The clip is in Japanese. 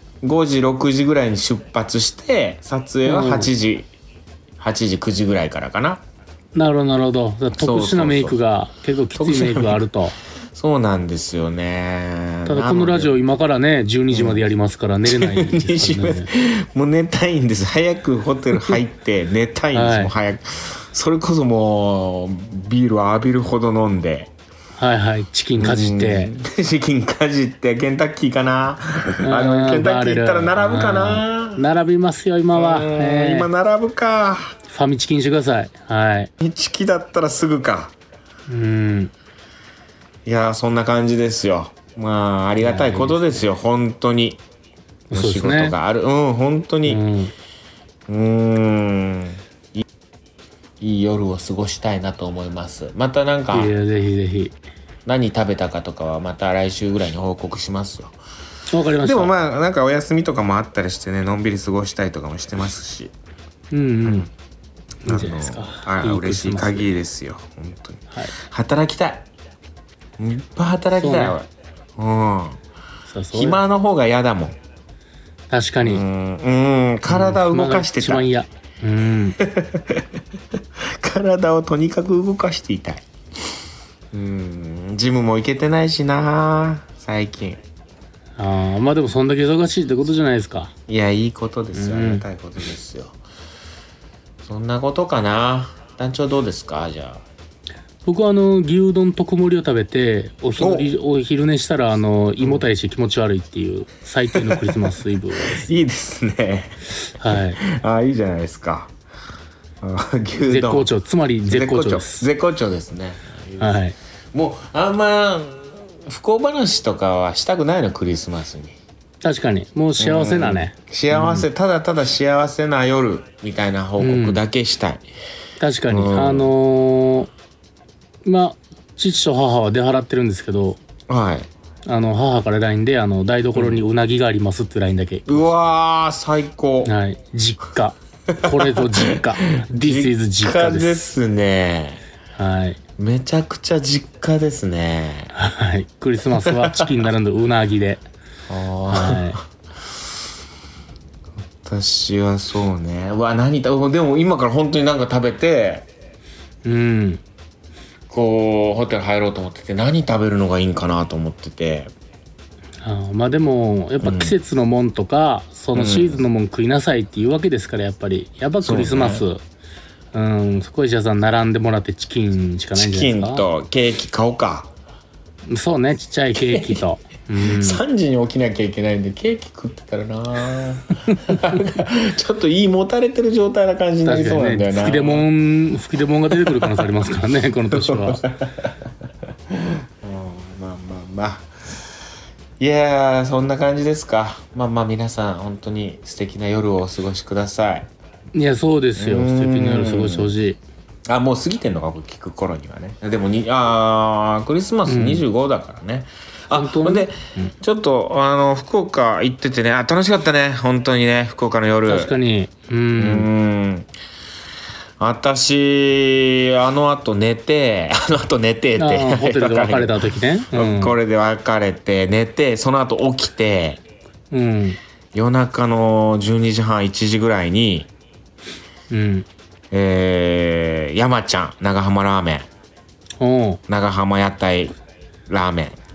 5時6時ぐらいに出発して撮影は8時、8時9時ぐらいからかななるほど、なるほど。だかそらう特そうそ殊うなメイクが、結構きついメイクがあると。そうなんですよねただこのラジオ今からね、12時までやりますから寝れないですからね。もう寝たいんです早くホテル入 って寝たいんです、はいもう早くそれこそもうビールを浴びるほど飲んではいはい。チキンかじって。うんチキンかじってケンタッキーかなあうのんケンタッキー行ったら並ぶかうなん並びますよ、今は。うんええ今並ぶかファミチキにしてください。はい。日記だったらすぐかうん。いやーそんな感じですよまあありがたいことですよ本当におそうで仕す事ねがあるうん本当うにん。うーんいいいい夜を過ごしたいなと思いますまたなんかいや、ぜひぜひ。何食べたかとかはまた来週ぐらいに報告しますよわかりましでた。もまあなんかお休みとかもあったりしてねのんびり過ごしたりとかもしてますしうんうん。いいあんのじゃないですか。あいい嬉しいクリスマスで限りですよ本当にはい。働きたいいっぱい働きたいそうう,、ねそうそんう暇の方が嫌だもん確かに。うんうん体を動かしてた暇がい、一番嫌。 うん。体をとにかく動かしていたいうんジムも行けてないしな最近ああ、まあでもそんだけ忙しいってことじゃないですか。いやいいことですよ、うんありがたいことですよそんなことかな団長どうですかじゃあ僕はあの、牛丼特盛りを食べて、お昼寝、お昼寝したら、あの、胃もたれして気持ち悪いっていう、最低のクリスマスイブです。いいですね はい。あいいじゃないですかあ牛絶好丼調。つまり絶好調です。絶好調絶好調ですねはい。もうあんま不幸話とかはしたくないのクリスマスに確かに。もう幸せだね。幸せ、ただただ幸せな夜みたいな報告だけしたい、確かに。うんあのーまあ、父と母は出払ってるんですけど、はいあの、母から LINE で、あの、台所にうなぎがありますって LINE だけ。うわー最高はい。実家。これぞ実 家。This is 実家です。すねはい。めちゃくちゃ実家ですねはい。クリスマスはチキンならぬうなぎで。あはい。ー私はそうねうわ何食べでも今から本当になんか食べてうん。こうホテル入ろうと思ってて何食べるのがいいんかなと思っててあーまあでもやっぱ季節のもんとか、そのシーズンのもん食いなさいっていうわけですからやっぱりやっぱクリスマスう,、んそこ石田さん並んでもらってチキンしかないチキんじゃないでンすかとケーキ買おうか、そうねちっちゃいケーキと、 うん、 3時に起きなきゃいけないんでケーキ食ったらな なんかちょっといいもたれてる状態な感じになり確かそうなんにだよねな吹き出もん吹き出もんが出てくる可能性ありますか らねこの年はうんまあまあまあいやーそんな感じですかまあまあ皆さん本当に素敵な夜をお過ごしくださいいやそうですようん素敵な夜過ごしてほしいあもう過ぎてんのか僕聞く頃にはねでもにあークリスマス25だからね、あ本当にほんで、ちょっとあの福岡行っててねあ楽しかったね本当にね福岡の夜確かにううんん私あのあと寝て あのあと寝てってあーホテルで別れた時ねうん、これで別れて寝てその後起きてうん夜中の12時半1時ぐらいに、うん、えー、山ちゃん長浜ラーメンおう長浜屋台ラーメ